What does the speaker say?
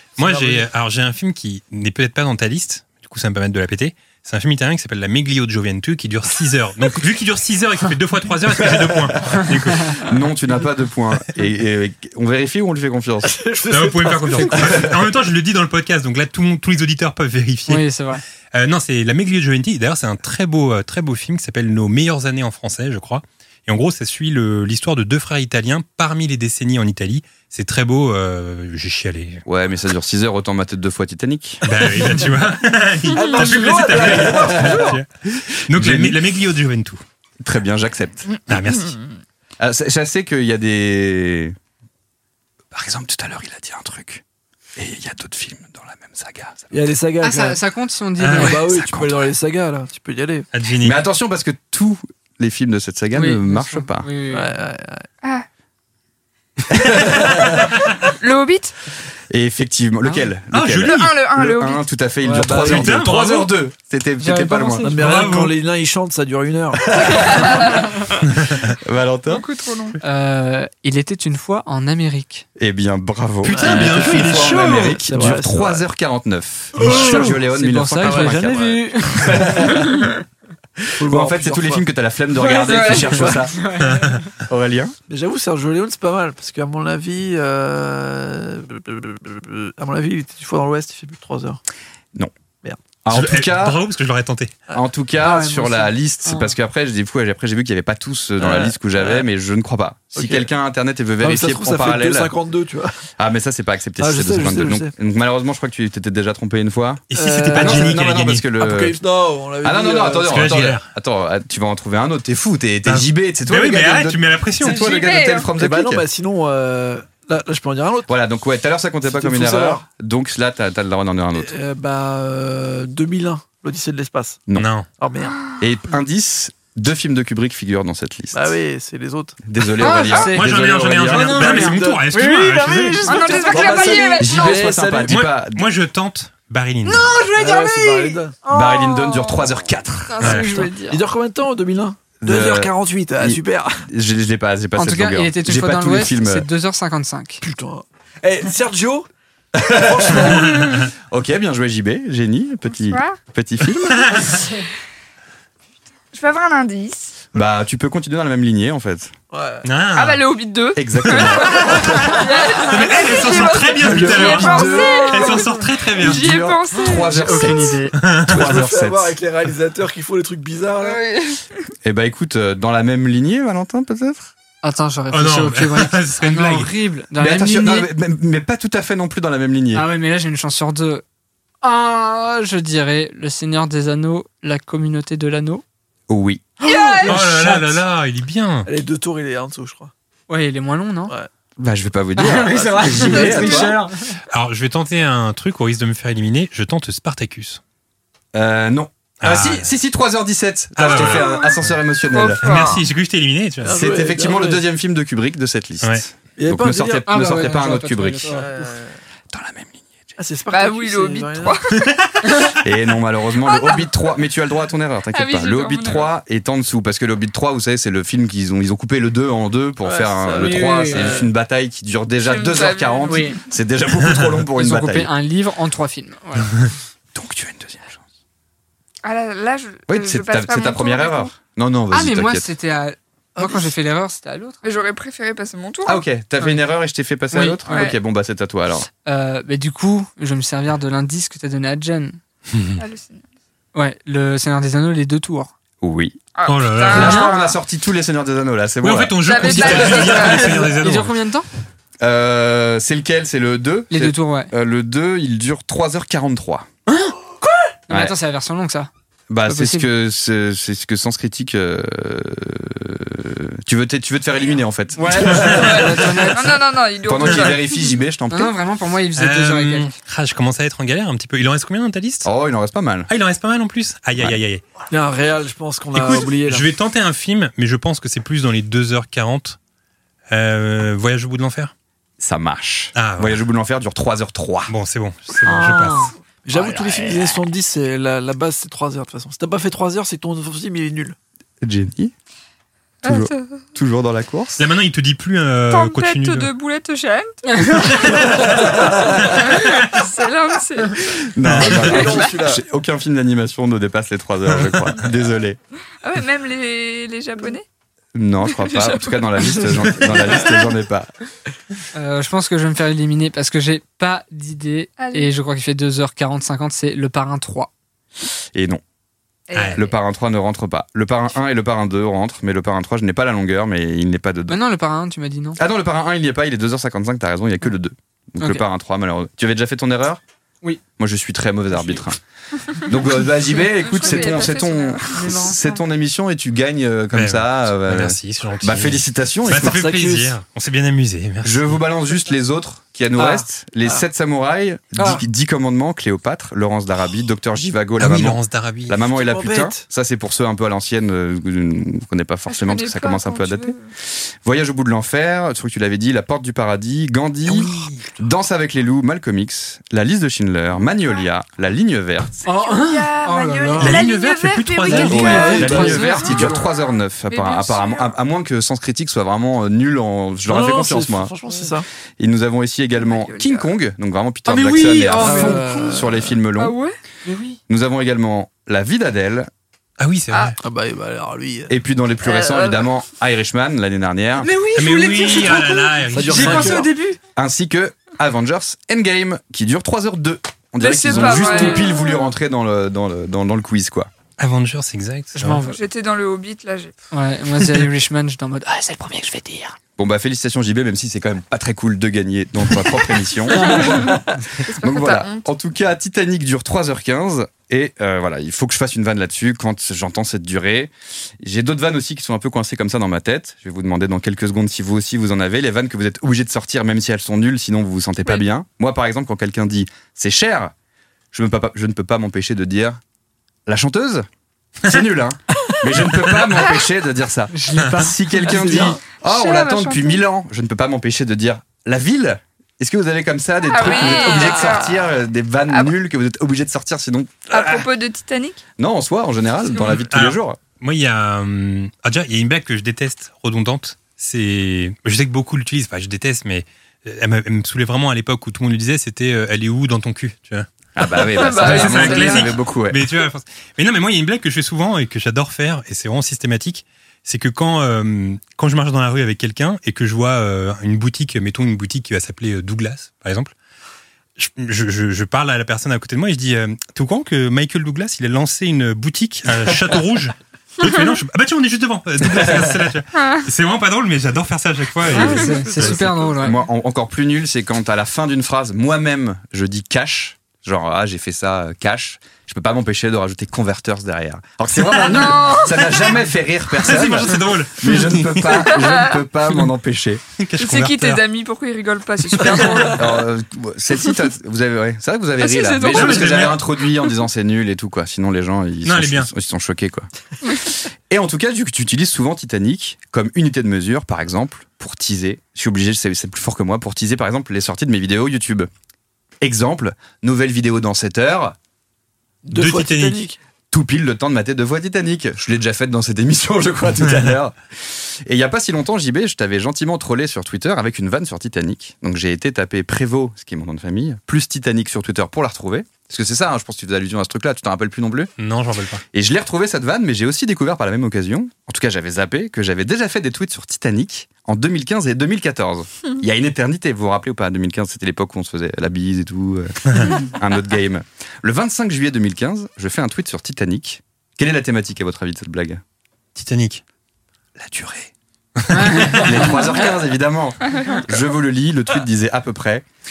Moi, j'ai merveilleux. alors j'ai un film qui n'est peut-être pas dans ta liste. Du coup, ça me permettre de la péter. C'est un film italien qui s'appelle La Meglio di Gioventù qui dure 6 heures. Donc, vu qu'il dure 6 heures et qu'il fait 2 fois 3 heures, est-ce que j'ai 2 points Du coup, Non, tu n'as pas de points. Et, et- on vérifie ou on lui fait confiance là, vous pouvez me faire confiance. En même temps, je le dis dans le podcast, donc là, tout tous les auditeurs peuvent vérifier. Oui, c'est vrai. Euh, non, c'est La Meglio Gioventù. D'ailleurs, c'est un très beau, euh, très beau film qui s'appelle Nos meilleures années en français, je crois. Et en gros, ça suit l'histoire de deux frères italiens parmi les décennies en Italie. C'est très beau. euh, J'ai chialé. Ouais, mais ça dure 6 heures, autant mater deux fois Titanic. Bah oui, bah, tu vois. T'as marche pu toujours, placer ta. Donc, la, la Meglio Gioventù. Très bien, j'accepte. Ah, merci. Ah, je sais qu'il y a des. Par exemple, tout à l'heure, il a dit un truc. Et il y a d'autres films dans la même saga. Ça Il y a les sagas. Ah, ça, compte si on dit. Ah, Ah bah oui, ça tu compte, peux aller dans ouais. les sagas là, tu peux y aller. Mais attention, parce que tous les films de cette saga Oui, ne marchent sûr. pas. Oui, oui. Ah. le Hobbit? Et effectivement, lequel, Ah, lequel? Le 1, le 1, le Le Hobbit. 1, tout à fait, il Ouais, dure bah 3 oui. heures. Putain, 3 bravo. heures 2 C'était pas pas loin. mais rien quand les nains ils chantent, ça dure une heure. Valentin? Beaucoup trop long. Euh, il était une fois en Amérique. Eh bien, bravo. Putain, bien était joué, il est fois en chaud. Amérique, C'est il vrai, dure c'est 3h49. Oh. Sergio Leone, C'est pour ça que je l'ai 1984. jamais vu. Bon, en fait, c'est tous les films que t'as la flemme de regarder Ouais, qui ouais. cherchent ça. Aurélien Mais j'avoue, Sergio Leone, c'est pas mal. Parce qu'à mon avis, euh, à mon avis, il était une fois dans l'Ouest, il fait plus de 3 heures. Ah, en Je- tout eh, cas, Bravo, parce que je l'aurais tenté. En tout cas, Ah ouais, sur la liste, c'est Ah. parce qu'après, j'ai fou, après j'ai vu qu'il n'y avait pas tous dans la liste que j'avais, Ouais. mais je ne crois pas. Si Ok. quelqu'un a internet et veut Ah, mais ça vérifier se trouve, en ça fait parallèle. 2,52, tu vois. Ah, mais ça, c'est pas accepté. Ah, si sais, je 2,52. sais, je donc, malheureusement, je crois que tu t'étais déjà trompé une fois. Et si Euh, c'était pas ah non, Jenny non, qui non, avait non, gagné parce que le. Now, on Ah non, non, non, euh, attendez, attends, attends, tu vas en trouver un autre. T'es fou, t'es t'es. JB, c'est toi Mais oui, mais tu mets la pression. C'est toi le gars de hein. from Eh the bah non, Peak. bah sinon, euh, là, là, je peux en dire un autre. Voilà, donc ouais, tout à l'heure, ça comptait pas comme une erreur. savoir. Donc là, t'as t'as le droit d'en dire un autre. Euh, bah, euh, 2001, l'Odyssée de l'espace. Non. Non. Oh merde. Et indice, deux films de Kubrick figurent dans cette liste. Bah oui, c'est les autres. Désolé, Ah, Aurélien. je sais. Moi, j'en ai un, j'en ai un, j'en ai un. non, Bah, mais c'est mon tour, excuse-moi. oui, bah oui, Ah non, j'espère qu'il a Non, Moi, pas. moi, je tente Barry Lyndon. je voulais Ah ouais, c'est Barry Lyndon. Dure 3h04. Putain, c'est ce que je voulais dire. Il dure combien de temps, 2001 De- 2h48, ah, il- super. Je, je l'ai pas, j'ai pas En cette tout cas, longueur. il était une J'ai fois pas dans tous les l'Ouest, films. c'est 2h55. Putain. Eh, Sergio, Ok, bien joué JB, génie, petit, Bonsoir. petit film. Je peux avoir un indice. Bah, tu peux continuer dans la même lignée en fait. Ouais. Ah, bah le Hobbit 2. Exactement. Elle s'en sort très bien depuis tout à J'y ai l'heure. pensé. Elle s'en sort très très bien. J'y ai pensé. 3h07. Aucune idée. Je me fais 3h07. avoir avec les réalisateurs qui font les trucs bizarres là. Oui. Eh bah écoute, euh, dans la même lignée, Valentin, peut-être? Attends, je Oh réfléchis non, au ce serait une Ah blague. horrible. Dans mais, la même lignée. non, mais, mais- mais pas tout à fait non plus dans la même lignée. Ah ouais, mais là j'ai une chance sur deux. Ah, je dirais Le Seigneur des Anneaux, la communauté de l'anneau. Oui. Oh là là là là, il est bien. Les deux tours, il est en dessous, je crois. Ouais, il est moins long, non Bah je vais pas vous dire. Oui, c'est vrai. Alors, je vais tenter un truc au risque de me faire éliminer. Je tente Spartacus. Euh, non. Ah, Ah. si, si, si, 3h17. Ah, je t'ai ouais, fait ouais. un ascenseur émotionnel. Merci, j'ai cru que je t'ai éliminé. Ah, C'est ouais, effectivement le deuxième film de Kubrick de cette liste. Ouais. Donc ne sortez, Ah, ne bah sortez ouais, pas un autre Kubrick. Dans la même lignée. Ah, c'est Spartacus. Bah oui, le Hobbit rien à 3. Et non, malheureusement, le Hobbit 3. Mais tu as le droit à ton erreur, t'inquiète Ah pas. Le Hobbit mon 3 est en dessous. Parce que le Hobbit 3, vous savez, c'est le film qu'ils ont, ils ont coupé le 2 en deux pour Ouais, faire un- le Oui, 3. oui, c'est une bataille qui dure déjà J'ai 2h40. Oui. C'est déjà beaucoup trop long pour une Ils ont coupé bataille. un livre en trois films. Voilà. Donc tu as une deuxième chance. Ah là, là je. Oui, je c'est ta, première erreur. Non, non, vas-y, ah, mais moi, c'était à. Moi, quand j'ai fait l'erreur, c'était à l'autre. Mais j'aurais préféré passer mon tour. Ah, ok. T'as fait une erreur et je t'ai fait passer à Oui, l'autre ouais. Ok, bon, bah, c'est à toi alors. Euh, mais du coup, je vais me servir de l'indice que t'as donné à Jen. Ah, le Seigneur. Ouais, le Seigneur des Anneaux, les deux tours. Oui. Ah, Oh là là. putain. Là, je crois qu'on a sorti tous les Seigneurs des Anneaux, là, c'est bon. Oui, en là. fait, ton jeu J'avais consiste pas à les Seigneurs des Il Anneaux. dure combien de temps? Euh, c'est lequel? C'est le 2 Les deux tours, ouais. Euh, le 2, il dure 3h43. Non, mais Ouais. attends, c'est la version longue, ça. Bah, c'est ce que c'est ce que Sens Critique. euh, Tu veux te, tu veux te faire éliminer en fait. Ouais. Non, non, non, non, il Pendant qu'il vérifie JB, je t'en Non, prie. non, vraiment, pour moi, il faisait deux heures et Euh, quelques. ah, je commence à être en galère un petit peu. Il en reste combien dans ta liste? Oh, il en reste pas mal. Ah, il en reste pas mal en plus. Aïe, aïe, aïe, aïe. Il y a un réel, je pense qu'on a oublié. Là. je vais tenter un film, mais je pense que c'est plus dans les 2h40. Euh, Voyage au bout de l'enfer? Ça marche. Ah, ouais. Voyage au bout de l'enfer dure 3h03. Bon, c'est bon, c'est bon, Ah. je passe. J'avoue, tous les films des années 70, c'est la, la base, c'est 3 heures de toute façon. Si t'as pas fait 3 heures, c'est que ton film il est nul. Jenny, Ah, toujours, dans la course. Là maintenant, il te dit plus euh, Tempête continue. de- de boulettes géantes. c'est là, c'est. Non, non, Non, aucun- film d'animation ne dépasse les 3 heures, je crois. Désolé. Ah ouais, même les, les japonais. Non, je crois pas. En tout cas, dans la liste, j'en, dans la liste, j'en ai pas. Euh, je pense que je vais me faire éliminer parce que j'ai pas d'idée. Allez. Et je crois qu'il fait 2h40, 50, c'est Le Parrain 3. Et non, Et- Ouais. le parrain 3 ne rentre pas. Le parrain 1 et le parrain 2 rentrent, mais le parrain 3, je n'ai pas la longueur, mais il n'est pas dedans. Maintenant, Le Parrain 1, tu m'as dit non Ah non, le parrain 1, il n'y est pas, il est 2h55, t'as raison, il n'y a que le 2. Donc Ok. le parrain 3, malheureusement. Tu avais déjà fait ton erreur? Oui. Moi, je suis très mauvais arbitre. hein. Donc, euh, bah, JB, écoute, c'est ton, c'est ton, c'est ton émission et tu gagnes euh, comme Ouais, ça. ouais. euh, Bah, merci, c'est gentil. Bah, félicitations. Bah, écoute. ça fait Spartacus. plaisir. On s'est bien amusé. Merci. Je vous balance juste les autres qui nous Ah. restent. Les Ah. 7 samouraïs, 10, Ah. commandements, Cléopâtre, Laurence d'Arabie, Docteur Givago, la Ah oui, maman. D'Arabie. La maman et la Oh, putain. bête. Ça, c'est pour ceux un peu à l'ancienne, euh, ne connais pas forcément parce que ça commence un peu à dater. Voyage au bout de l'enfer, je trouve que tu l'avais dit, La porte du paradis, Gandhi, Ah oui. Danse avec les loups, Malcolm X, La liste de Schindler, Magnolia, La ligne verte. Oh, Oh là là. La ligne verte fait plus de trois oui, heures. la ligne verte, il dure 3h09, Mais bien apparemment. À, moins que Sens Critique soit vraiment nul en. Je leur ai fait confiance, moi. Franchement, c'est ça. Et nous avons ici également. King Kong, donc vraiment Peter Ah, mais Jackson oui, est à oh, fond euh, sur les films longs. Ah ouais Mais oui. Nous avons également La vie d'Adèle, Ah oui, c'est vrai. Ah. Ah bah, bah, alors lui. euh, et puis dans les plus Euh, récents, euh, évidemment, Irishman l'année dernière, Mais oui, Ah, je mais voulais oui, dire, je suis ah trop là là, J'y ai cinq pensé au début. ainsi que Avengers Endgame, qui dure 3h02. On dirait qu'ils ont juste tout pile voulu rentrer dans le, dans le, dans, dans le quiz, quoi. Avengers, exact. Je m'en veux. J'étais dans le Hobbit, là, j'ai. Ouais, moi, c'est Irishman, j'étais en mode, ah, c'est le premier que je vais dire. Bon bah félicitations JB, même si c'est quand même pas très cool de gagner dans ta propre émission. Donc voilà. En tout cas, Titanic dure 3h15 et euh, voilà, il faut que je fasse une vanne là-dessus quand j'entends cette durée. J'ai d'autres vannes aussi qui sont un peu coincées comme ça dans ma tête. Je vais vous demander dans quelques secondes si vous aussi vous en avez. Les vannes que vous êtes obligé de sortir même si elles sont nulles, sinon vous vous sentez pas Oui. bien. Moi par exemple, quand quelqu'un dit c'est cher, je, me je ne peux pas m'empêcher de dire la chanteuse. C'est nul, hein. Mais je ne peux pas m'empêcher de dire ça. Je l'ai pas. Si quelqu'un dit. Oh, on l'attend la depuis mille ans, je ne peux pas m'empêcher de dire la ville. Est-ce que vous avez comme ça des Ah trucs que vous êtes obligé de sortir, euh, des vannes Ah. nulles que vous êtes obligé de sortir sinon À propos de Titanic? Non, en soi, en général, dans la vie de tous les jours. Moi, il y a. hum, Ah, déjà, il y a une blague que je déteste, redondante. c'est. Je sais que beaucoup l'utilisent, enfin, je déteste, mais elle me, elle me saoulait vraiment à l'époque où tout le monde le disait c'était euh, Elle est où dans ton cul tu vois? Ah bah oui, bah, Ah ça, bah c'est un classique. avait beaucoup, ouais. Mais tu vois, mais non, mais moi, il y a une blague que je fais souvent et que j'adore faire, et c'est vraiment systématique. C'est que quand, euh, quand je marche dans la rue avec quelqu'un et que je vois euh, une boutique, mettons une boutique qui va s'appeler euh, Douglas, par exemple, je, je- je- je parle à la personne à côté de moi et je dis euh, T'es au courant que Michael Douglas, il a lancé une boutique à Château Rouge? Fait, non, je- Ah bah tiens, on est juste devant. Douglas, c'est vraiment pas drôle, mais j'adore faire ça à chaque fois. et- Ah, c'est- c'est super drôle. ouais. Moi, en- encore plus nul, c'est quand à la fin d'une phrase, moi-même, je dis cash. Genre, ah, j'ai fait ça euh, cash. Je peux pas m'empêcher de rajouter converters derrière. Alors que c'est vraiment nul. Ça n'a jamais fait rire personne. c'est drôle. Mais je ne peux pas, je ne peux pas m'en empêcher. C'est qui tes amis Pourquoi ils rigolent pas C'est super drôle. Euh, celle-ci, vous avez, ouais, c'est vrai que vous avez Ah, ri si, là. c'est Mais drôle. je- parce que j'avais introduit en disant c'est nul et tout quoi. Sinon les gens ils, Non, sont, bien. ils sont choqués quoi. et en tout cas, vu que tu utilises souvent Titanic comme unité de mesure, par exemple, pour teaser. Je suis obligé, c'est plus fort que moi, pour teaser par exemple les sorties de mes vidéos YouTube. Exemple, nouvelle vidéo dans 7 heures, Deux Deux fois Titanic. Titanic. tout pile le temps de mater deux fois Titanic. Je l'ai déjà faite dans cette émission, je crois, tout à l'heure. Et il y a pas si longtemps, JB, je t'avais gentiment trollé sur Twitter avec une vanne sur Titanic. Donc j'ai été taper Prévost, ce qui est mon nom de famille, plus Titanic sur Twitter pour la retrouver. Parce que c'est ça, hein, je pense que tu fais allusion à ce truc-là, tu t'en rappelles plus non plus. Non, j'en veux pas. Et je l'ai retrouvé cette vanne, mais j'ai aussi découvert par la même occasion, en tout cas j'avais zappé, que j'avais déjà fait des tweets sur Titanic en 2015 et 2014. Il y a une éternité, vous vous rappelez ou pas 2015, c'était l'époque où on se faisait la bise et tout, euh, un autre game. Le 25 juillet 2015, je fais un tweet sur Titanic. Quelle est la thématique à votre avis de cette blague? Titanic. La durée. Les 3h15 évidemment. Je vous le lis, le tweet disait à peu près.